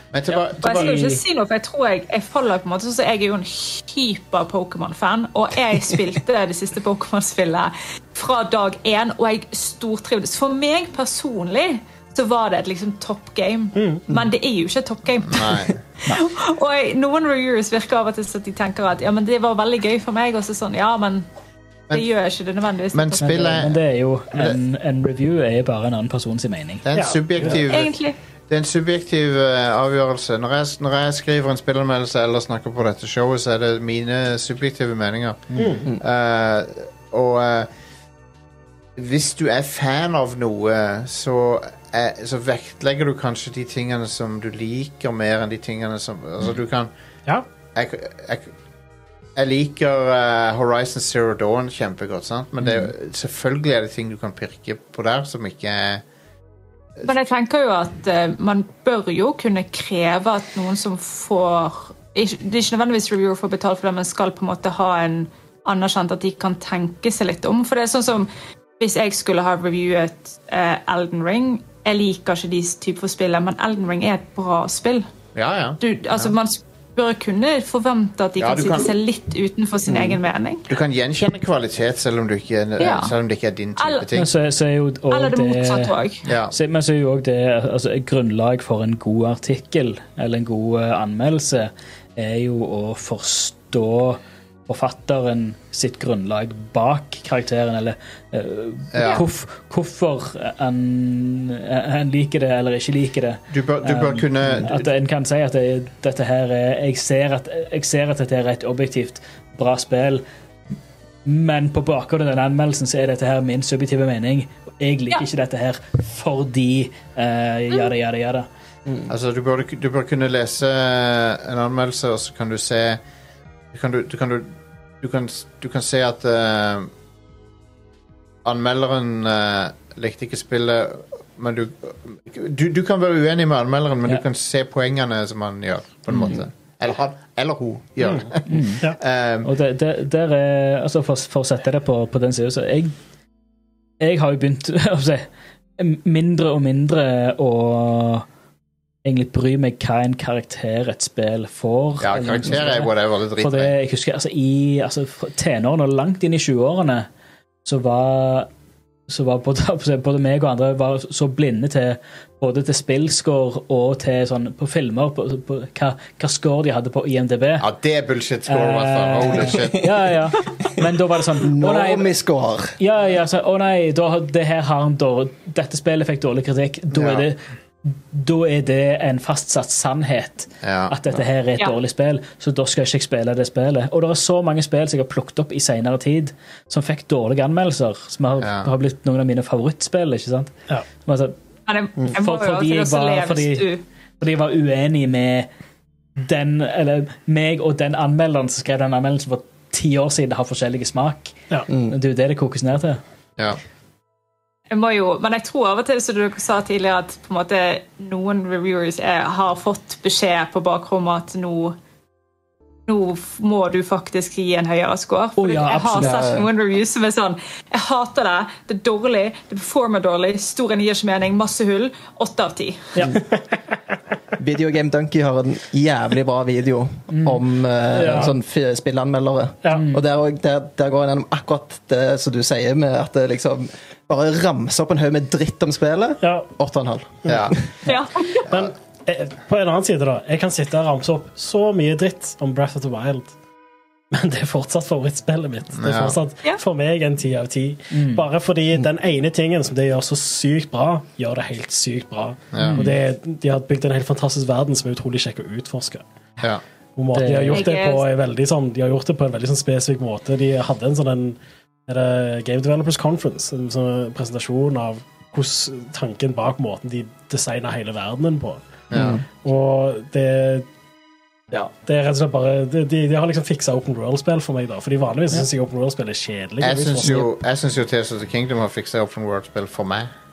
Men tilba- Og jeg skal tilba- jo ikke si noe, for jeg tror jeg, jeg faller på en måte sånn som jeg er jo en hyper Pokémon-fan, og jeg spilte det siste Pokémon-spillet fra dag én, og jeg stortrivdes. For meg personlig så var det et liksom top game, men det er jo ikke et top game. Mm, Nei. og jeg, noen reviewers virker av og til så at de tenker at ja, men det var veldig gøy for meg, og så sånn, ja, men det gjør ikke det nødvendigvis. Men til top game. spillet Men det er jo en, en review er jo bare en annen persons mening. det er en Ja. subjektiv, Egentlig. det er en subjektiv eh, avgjørelse. Når jeg, når jeg skriver en spillanmeldelse eller snakker på dette showet, så er det mine subjektive meninger. Mm. Eh, og eh, hvis du er fan av noe, så, er, så vektlegger du kanskje de tingene som du liker, mer enn de tingene som Altså, du kan Ja. jeg, jeg, jeg liker eh, Horizon Zero Dawn kjempegodt, sant? men det, er jo- selvfølgelig er det ting du kan pirke på der som ikke er Men jeg tenker jo at eh, man bør jo kunne kreve at noen som får ikke, Det er ikke nødvendigvis reviewer får betalt for det, men skal på en måte ha en anerkjent at de kan tenke seg litt om. For det er sånn som hvis jeg skulle ha reviewet eh, Elden Ring Jeg liker ikke de typer for spillet, men Elden Ring er et bra spill. Ja, ja. Du, altså, Man bør kunne forvente at de Ja, kan du sitte kan- Mm. seg litt utenfor sin egen mening. Du kan gjenkjenne kvalitet selv om, du ikke, Ja. selv om det ikke er din type Eller- ting. Men så, så er jo og Eller det motsatte det, òg. Ja. så, men så er jo også det altså, Et grunnlag for en god artikkel eller en god eh, anmeldelse er jo å forstå forfatteren sitt grunnlag bak karakteren, eller eh, Ja. hvorf, hvorfor han, han liker det eller ikke liker det. Du bør, du bør Um, kunne At en kan si at det, dette her er jeg ser, at, jeg ser at dette er et objektivt bra spill, men på bakgrunn av den anmeldelsen så er dette her min subjektive mening. og Jeg liker Ja. ikke dette her fordi uh, Jada, jada, jada. Altså, du bør, du bør kunne lese en anmeldelse, og så kan du se Du kan, du, du kan, du, du kan, du kan se at eh, anmelderen eh, likte ikke spillet, men du, du Du kan være uenig med anmelderen, men Ja. Mm. du kan se poengene som han gjør, på en måte. Eller, han, eller hun gjør. Ja. Eh, Og det, det, der er, altså for, for å sette det på, på den sida, så jeg, jeg har jo begynt å si mindre og mindre å egentlig bry meg hva en karakter et spill får. ja, eller noe karakterer sånt. er whatever. Det For driter det, jeg i. jeg husker, altså, i altså, fra tenårene og langt inn i 20-årene, så var så var både, både meg og andre var så blinde til både til spillscore og til sånn på filmer på, på, hva, hva score de hadde på IMDb. Ja, det er bullshit score, i hvert fall. Eh, Holy shit. Ja, ja. Men da var det sånn Å nei, Normiscore. ja, ja, så, å nei da, har- det her har en dårlig, dette spillet fikk dårlig kritikk. Da Ja. er det da er det en fastsatt sannhet Ja. at dette her er et Ja. dårlig spill, så da skal jeg ikke spille det spillet. Og det er så mange spill som jeg har plukket opp i senere tid, som fikk dårlige anmeldelser, som har, Ja. har blitt noen av mine favorittspill. ikke sant? Ja. Som altså, Men jeg, jeg må For- jo fordi alltid jeg også var- le hvis fordi- du Fordi jeg var uenig med den, eller meg og den anmelderen som skrev den anmeldelsen for ti år siden, har forskjellige smak. Ja. Mm. Det er jo det det kokes ned til. Ja. Jeg må jo, men jeg tror av og til, som dere sa tidligere, at på en måte noen reviewers er, har fått beskjed på bakrommet at nå nå f- må du faktisk gi en høyere score. For Å, ja, jeg har absolutt. sett noen reviews som er sånn Jeg hater det, det er dårlig, det performer dårlig, stor en gir ikke mening, masse hull. Åtte av ti. Videogame Donkey har en jævlig bra video om eh, Mm. Ja. sånn fi- spillanmeldere. Ja. Og der, og- der, der går en gjennom akkurat det som du sier, med at det liksom bare ramser opp en haug med dritt om spillet. Ja. Åtte og en halv. Ja. Ja. Men eh, på en annen side, da. Jeg kan sitte og ramse opp så mye dritt om Breath of the Wild. Men det er fortsatt favorittspillet mitt. Det er Ja. fortsatt Ja. for meg en ti av ti. Bare fordi den ene tingen som de gjør så sykt bra, gjør det helt sykt bra. Og det, er- de har bygd en helt fantastisk verden som er utrolig kjekk å utforske. ja. Og måten de har gjort det Jeg er- på er veldig sånn De har gjort det på en veldig sånn spesifikk måte. De hadde en sånn en, er det Game Developers Conference, en sånn presentasjon av hvordan tanken bak måten de designer hele verdenen på. Mm. Og det Ja, det er rett og slett bare De, de, de har liksom fiksa Open World-spill for meg, da. Fordi vanligvis syns jeg Open World-spill er kjedelig. Jeg syns jo, jeg synes jo Tears of the Kingdom har fiksa Open World-spill for meg.